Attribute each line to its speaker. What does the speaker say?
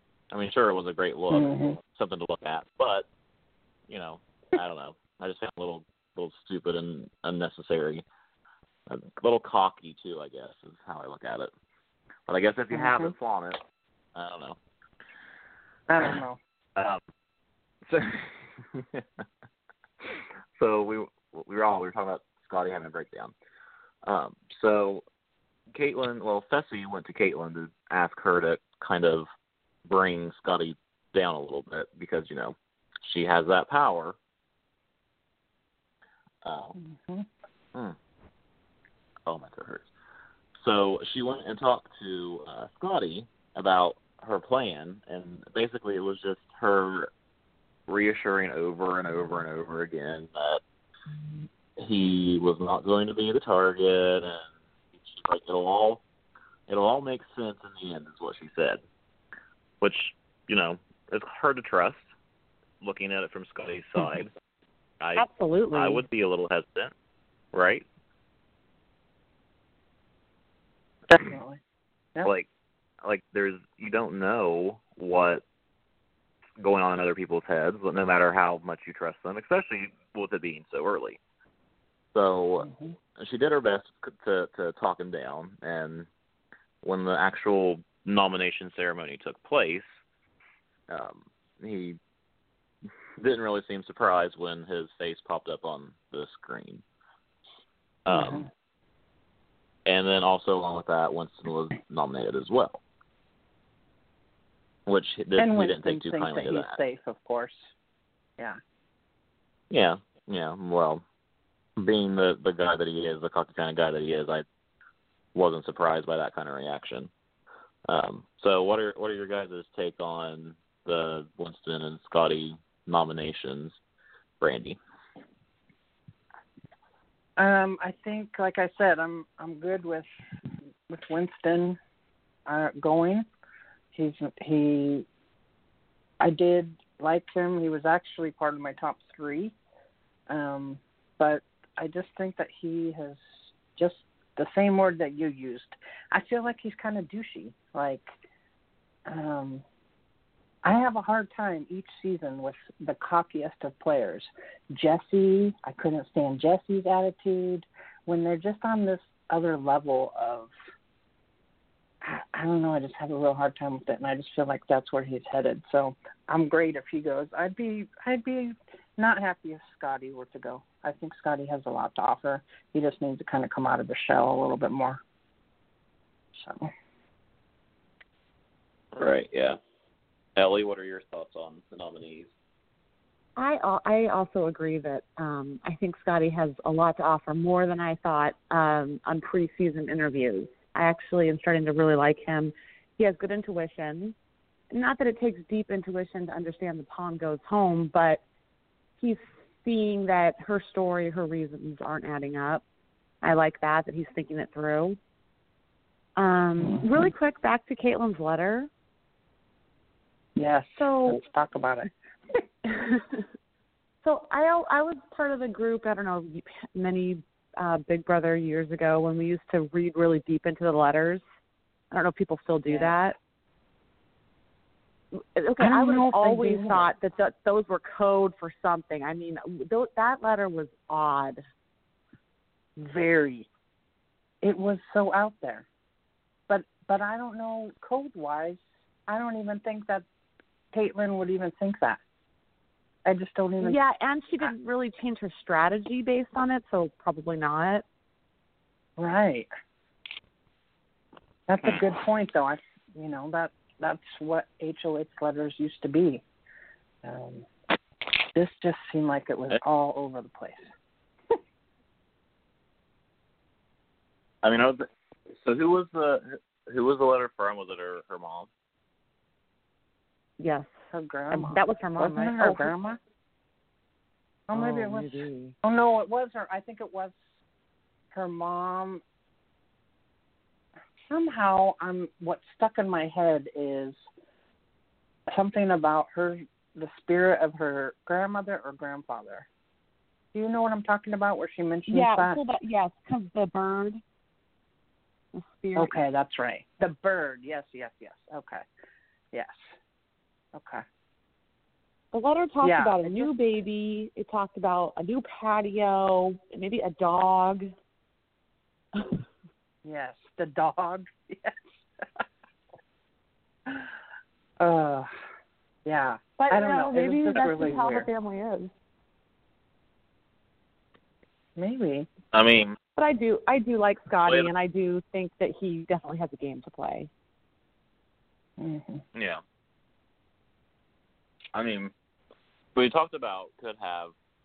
Speaker 1: I mean, sure, it was a great look,
Speaker 2: Mhm.
Speaker 1: something to look at, but you know, I don't know. I just found it a little, little stupid and unnecessary. A little cocky too, I guess, is how I look at it. But I guess if you have it,
Speaker 2: Mhm.
Speaker 1: flaunt it. I don't know.
Speaker 2: I don't know.
Speaker 1: Um, so, so we we were all we were talking about Scottie having a breakdown. Um, so Kaitlyn, well, Fessy went to Kaitlyn to ask her to kind of bring Scottie down a little bit because you know she has that power. Um,
Speaker 2: Mhm.
Speaker 1: Hmm. Oh, my throat hurts. So she went and talked to uh, Scottie about her plan, and basically it was just her reassuring over and over and over again that he was not going to be the target, and she's like, it'll all It'll all make sense in the end, is what she said. Which, you know, is hard to trust. Looking at it from Scottie's side, I
Speaker 3: Absolutely.
Speaker 1: I would be a little hesitant, right?
Speaker 2: Definitely. Yep.
Speaker 1: Like, like there's you don't know what's going on in other people's heads, but no matter how much you trust them, especially with it being so early. So
Speaker 2: Mhm.
Speaker 1: she did her best to to talk him down and when the actual nomination ceremony took place um he didn't really seem surprised when his face popped up on the screen um
Speaker 2: Mhm.
Speaker 1: And then also along with that winston was nominated as well which this, we didn't take too kindly
Speaker 2: that
Speaker 1: to
Speaker 2: he's
Speaker 1: that
Speaker 2: safe, of course. Yeah.
Speaker 1: Yeah, yeah. Well, being the the guy that he is, the cocky kind of guy that he is, I wasn't surprised by that kind of reaction. Um, so, what are what are your guys' take on the Winston and Scottie nominations, Brandi?
Speaker 2: Um, I think, like I said, I'm I'm good with with Winston uh, going. He's he. I did like him. He was actually part of my top three, um, but I just think that he has just the same word that you used. I feel like he's kind of douchey. Like, um, I have a hard time each season with the cockiest of players. Jesse, I couldn't stand Jesse's attitude when they're just on this other level of. I, don't know. I just have a real hard time with it, and I just feel like that's where he's headed. So I'm great if he goes. I'd be I'd be not happy if Scottie were to go. I think Scottie has a lot to offer. He just needs to kind of come out of the shell a little bit more. So
Speaker 1: Right. Yeah. Ellie, what are your thoughts on the nominees?
Speaker 3: I I also agree that um, I think Scottie has a lot to offer, more than I thought um, on preseason interviews. I actually am starting to really like him. He has good intuition. Not that it takes deep intuition to understand the pawn goes home, but he's seeing that her story, her reasons aren't adding up. I like that that he's thinking it through. Um, really quick, back to Kaitlyn's letter.
Speaker 2: Yes,
Speaker 3: So
Speaker 2: let's talk about it.
Speaker 3: so I I was part of the group. I don't know many uh, Big Brother years ago when we used to read really deep into the letters. I don't know if people still do
Speaker 2: Yeah.
Speaker 3: that. Okay,
Speaker 2: I
Speaker 3: I, would
Speaker 2: know
Speaker 3: have
Speaker 2: if they
Speaker 3: always thought that th- those were code for something. I mean, th- that letter was odd.
Speaker 2: Very. It was so out there. But but I don't know code wise. I don't even think that Kaitlyn would even think that. I just don't even.
Speaker 3: Yeah, and she didn't really change her strategy based on it, so probably not.
Speaker 2: Right. That's a good point, though. I, you know, that that's what HOH letters used to be. Um, this just seemed like it was all over the place.
Speaker 1: I mean, I was, so who was the who was the letter from? Was it her her mom?
Speaker 3: Yes,
Speaker 2: Her
Speaker 3: And
Speaker 2: grandma.
Speaker 3: that was her mom,
Speaker 2: Wasn't
Speaker 3: right?
Speaker 2: it her
Speaker 3: Oh,
Speaker 2: grandma? Oh, maybe
Speaker 3: oh,
Speaker 2: it was.
Speaker 3: maybe.
Speaker 2: Oh no, it was her. I think it was her mom. Somehow, I'm what stuck in my head is something about her, the spirit of her grandmother or grandfather. Do you know what I'm talking about? Where she mentions
Speaker 3: Yeah,
Speaker 2: that?
Speaker 3: so that, yes, because the bird, the spirit.
Speaker 2: Okay, that's right. The bird. Yes, yes, yes. Okay. Yes. Okay.
Speaker 3: The letter talked
Speaker 2: Yeah,
Speaker 3: about a
Speaker 2: it
Speaker 3: new baby. It talked about a new patio, maybe a dog.
Speaker 2: Yes. The dog. Yes. uh yeah.
Speaker 3: But
Speaker 2: I don't
Speaker 3: you
Speaker 2: know.
Speaker 3: know, maybe that's
Speaker 2: really
Speaker 3: just how
Speaker 2: weird.
Speaker 3: the family is.
Speaker 2: Maybe.
Speaker 1: I mean,
Speaker 3: But I do, I do like
Speaker 1: Scottie,
Speaker 3: and I do think that he definitely has a game to play.
Speaker 2: hmm
Speaker 1: yeah. I mean, we talked about could have